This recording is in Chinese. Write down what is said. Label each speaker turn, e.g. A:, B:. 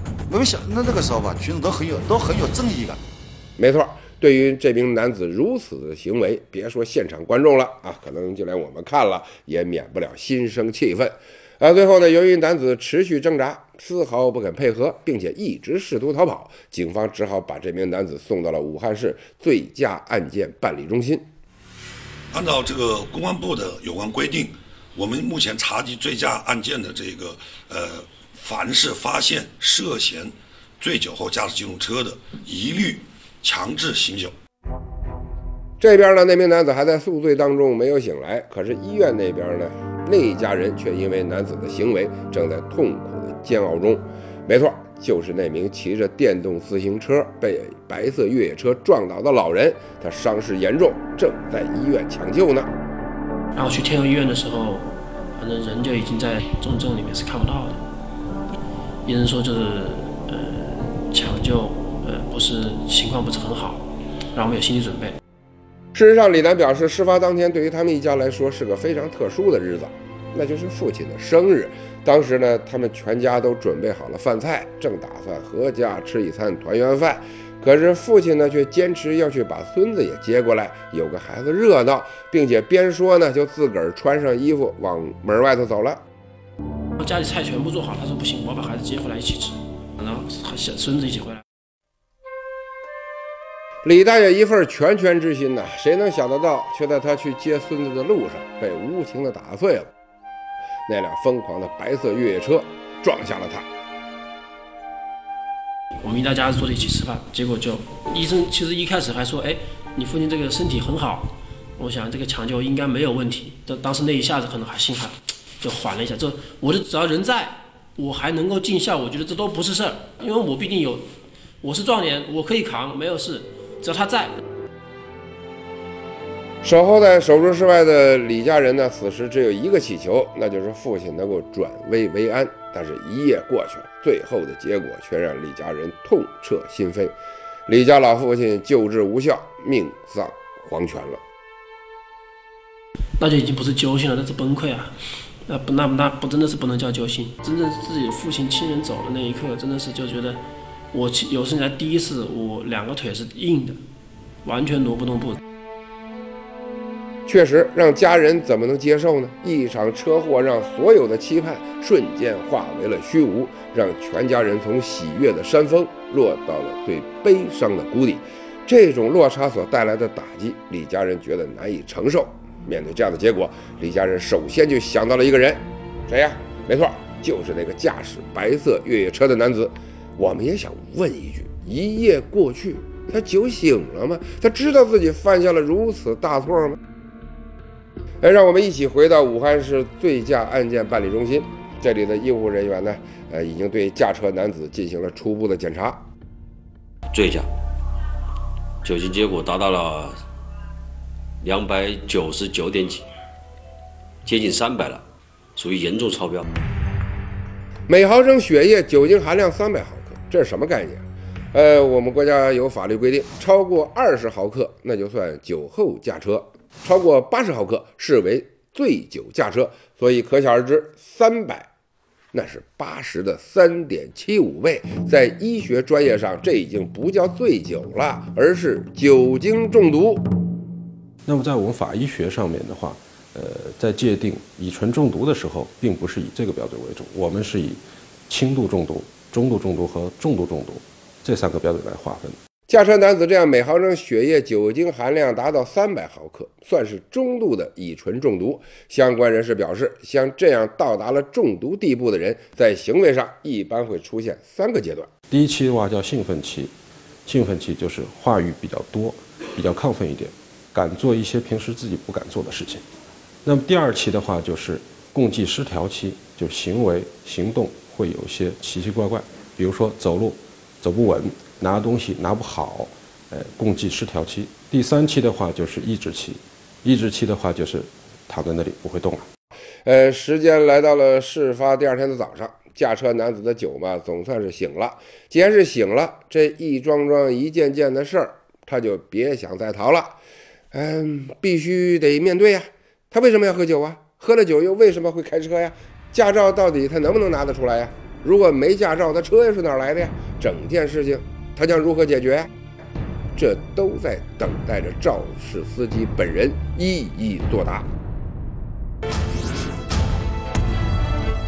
A: 我们想，那那个时候吧，群众都很有，都很有正义感。
B: 没错，对于这名男子如此的行为，别说现场观众了啊，可能就连我们看了也免不了心生气愤。啊，最后呢，由于男子持续挣扎，丝毫不肯配合，并且一直试图逃跑，警方只好把这名男子送到了武汉市醉驾案件办理中心。
C: 按照这个公安部的有关规定，我们目前查缉醉驾案件的这个呃。凡是发现涉嫌醉酒后驾驶机动车的，一律强制醒酒。
B: 这边呢，那名男子还在宿醉当中没有醒来，可是医院那边呢，那一家人却因为男子的行为正在痛苦的煎熬中。没错，就是那名骑着电动自行车被白色越野车撞倒的老人，他伤势严重，正在医院抢救呢。
D: 然后去天河医院的时候，反正人就已经在重症里面是看不到的。医生说就是，呃，抢救，呃，不是情况不是很好，让我们有心理准备。
B: 事实上，李楠表示，事发当天对于他们一家来说是个非常特殊的日子，那就是父亲的生日。当时呢，他们全家都准备好了饭菜，正打算合家吃一餐团圆饭。可是父亲呢，却坚持要去把孙子也接过来，有个孩子热闹，并且边说呢，就自个儿穿上衣服往门外头走了。
D: 家里菜全部做好，他说不行，我要把孩子接回来一起吃，然后和小孙子一起回来。
B: 李大爷一份拳拳之心呐，谁能想得到，却在他去接孙子的路上被无情的打碎了。那辆疯狂的白色越野车撞向了他。
D: 我们一大家子坐在一起吃饭，结果就医生其实一开始还说，哎，你父亲这个身体很好，我想这个抢救应该没有问题。但当时那一下子可能还心寒。就缓了一下，这我就只要人在，我还能够尽孝，我觉得这都不是事儿，因为我毕竟有，我是壮年，我可以扛，没有事，只要他在。
B: 守候在手术室外的李家人呢，此时只有一个祈求，那就是父亲能够转危为安。但是，一夜过去了，最后的结果却让李家人痛彻心扉。李家老父亲救治无效，命丧黄泉了。
D: 那就已经不是揪心了，那是崩溃啊！那不，那那不真的是不能叫揪心。真正自己父亲亲人走的那一刻，真的是就觉得，我有生以来第一次，我两个腿是硬的，完全挪不动步。
B: 确实让家人怎么能接受呢？一场车祸让所有的期盼瞬间化为了虚无，让全家人从喜悦的山峰落到了最悲伤的谷底。这种落差所带来的打击，李家人觉得难以承受。面对这样的结果，李家人首先就想到了一个人，谁呀？没错，就是那个驾驶白色越野车的男子。我们也想问一句：一夜过去，他酒醒了吗？他知道自己犯下了如此大错吗？来，让我们一起回到武汉市醉驾案件办理中心，这里的医护人员呢，呃，已经对驾车男子进行了初步的检查。
E: 醉驾，酒精结果达到了两百九十九点几，接近三百了，属于严重超标。
B: 每毫升血液酒精含量三百毫克，这是什么概念？呃，我们国家有法律规定，超过二十毫克那就算酒后驾车，超过八十毫克视为醉酒驾车。所以可想而知，三百那是八十的三点七五倍，在医学专业上，这已经不叫醉酒了，而是酒精中毒。
F: 那么在我们法医学上面的话，呃，在界定乙醇中毒的时候，并不是以这个标准为主，我们是以轻度中毒、中度中毒和重度中毒这三个标准来划分。
B: 驾车男子这样每毫升血液酒精含量达到三百毫克，算是中度的乙醇中毒。相关人士表示，像这样到达了中毒地步的人，在行为上一般会出现三个阶段。
F: 第一期的话叫兴奋期，兴奋期就是话语比较多，比较亢奋一点，敢做一些平时自己不敢做的事情。那么第二期的话就是共济失调期，就行为行动会有些奇奇怪怪，比如说走路走不稳。拿东西拿不好，呃，共济失调期。第三期的话就是抑制期，抑制期的话就是躺在那里不会动了。
B: 呃，时间来到了事发第二天的早上，驾车男子的酒嘛总算是醒了。既然是醒了，这一桩桩一件件的事儿，他就别想再逃了。嗯，必须得面对呀。他为什么要喝酒啊？喝了酒又为什么会开车呀？驾照到底他能不能拿得出来呀？如果没驾照，他车又是哪来的呀？整件事情。他将如何解决？这都在等待着肇事司机本人一一作答。